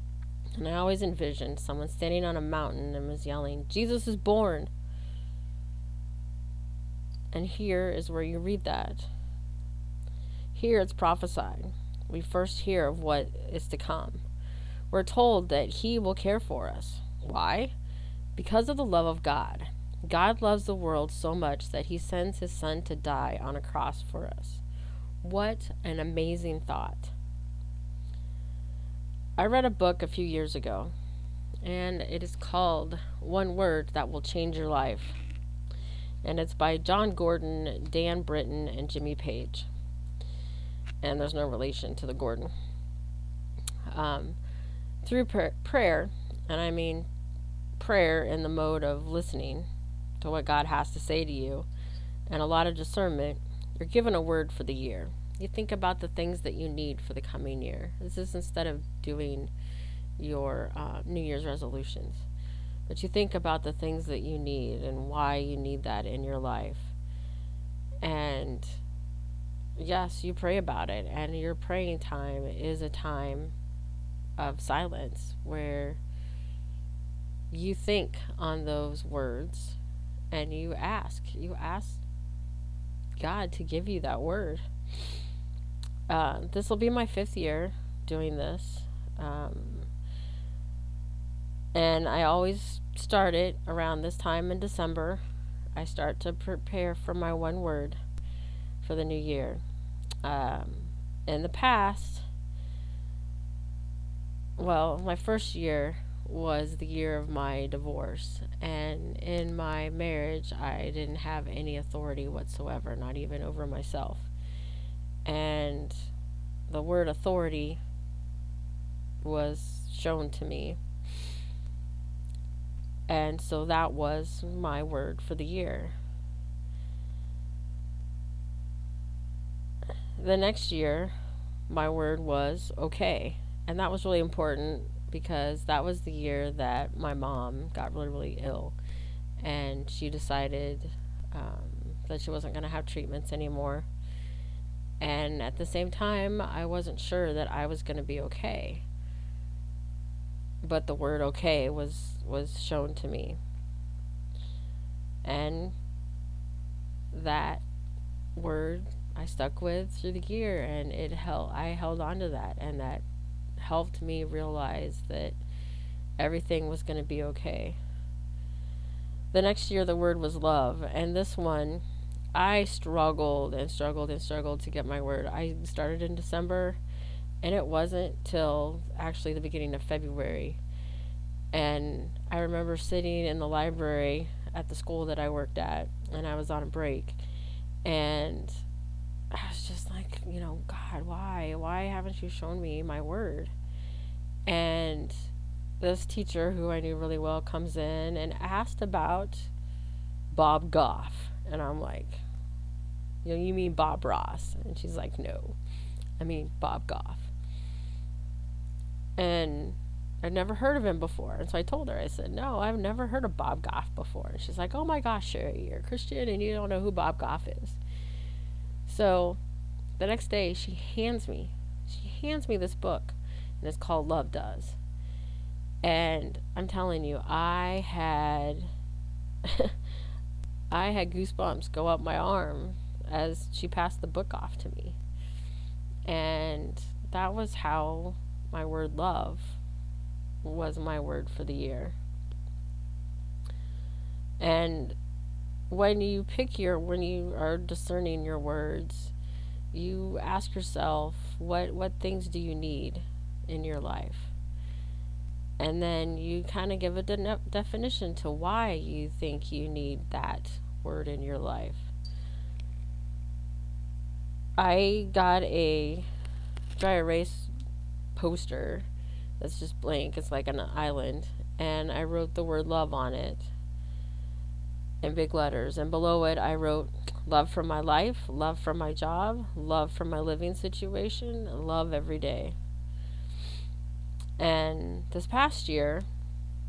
And I always envisioned someone standing on a mountain and was yelling, Jesus is born. And here is where you read that. Here it's prophesied. We first hear of what is to come. We're told that He will care for us. Why? Because of the love of God. God loves the world so much that He sends His Son to die on a cross for us. What an amazing thought. I read a book a few years ago, and it is called One Word That Will Change Your Life and it's by Jon Gordon, Dan Britton, and Jimmy Page. And there's no relation to the Gordon. Um, through pr- prayer, and I mean prayer in the mode of listening to what God has to say to you, and a lot of discernment, you're given a word for the year. You think about the things that you need for the coming year. This is instead of doing your uh, New Year's resolutions. But you think about the things that you need and why you need that in your life. And yes, you pray about it. And your praying time is a time of silence where you think on those words and you ask. You ask God to give you that word. Uh, this will be my fifth year doing this. Um, and I always start it around this time in December. I start to prepare for my one word for the new year. Um, in the past, well, my first year was the year of my divorce. And in my marriage, I didn't have any authority whatsoever, not even over myself. And the word authority was shown to me and so that was my word for the year. The next year, my word was okay. And that was really important because that was the year that my mom got really, really ill. And she decided um, that she wasn't going to have treatments anymore. And at the same time, I wasn't sure that I was going to be okay but the word okay was was shown to me And that word I stuck with through the year and it held I held on to that and that helped me realize that everything was going to be okay. The next year the word was love and this one I struggled and struggled and struggled to get my word. I started in December and it wasn't till actually the beginning of February. And I remember sitting in the library at the school that I worked at and I was on a break and I was just like, you know, God, why? Why haven't you shown me my word? And this teacher who I knew really well comes in and asked about Bob Goff. And I'm like, you know, you mean Bob Ross? And she's like, no, I mean Bob Goff. And I'd never heard of him before. And so I told her, I said, no, I've never heard of Bob Goff before. And she's like, oh my gosh, Sherry, you're a Christian and you don't know who Bob Goff is. So the next day she hands me, she hands me this book and it's called Love Does. And I'm telling you, I had I had goosebumps go up my arm as she passed the book off to me. And that was how my word love was my word for the year. And when you pick your when you are discerning your words, you ask yourself what what things do you need in your life? And then you kind of give a de- definition to why you think you need that word in your life. I got a dry erase poster that's just blank. It's like an island. And I wrote the word love on it in big letters. And below it, I wrote love for my life, love for my job, love for my living situation, love every day. And this past year,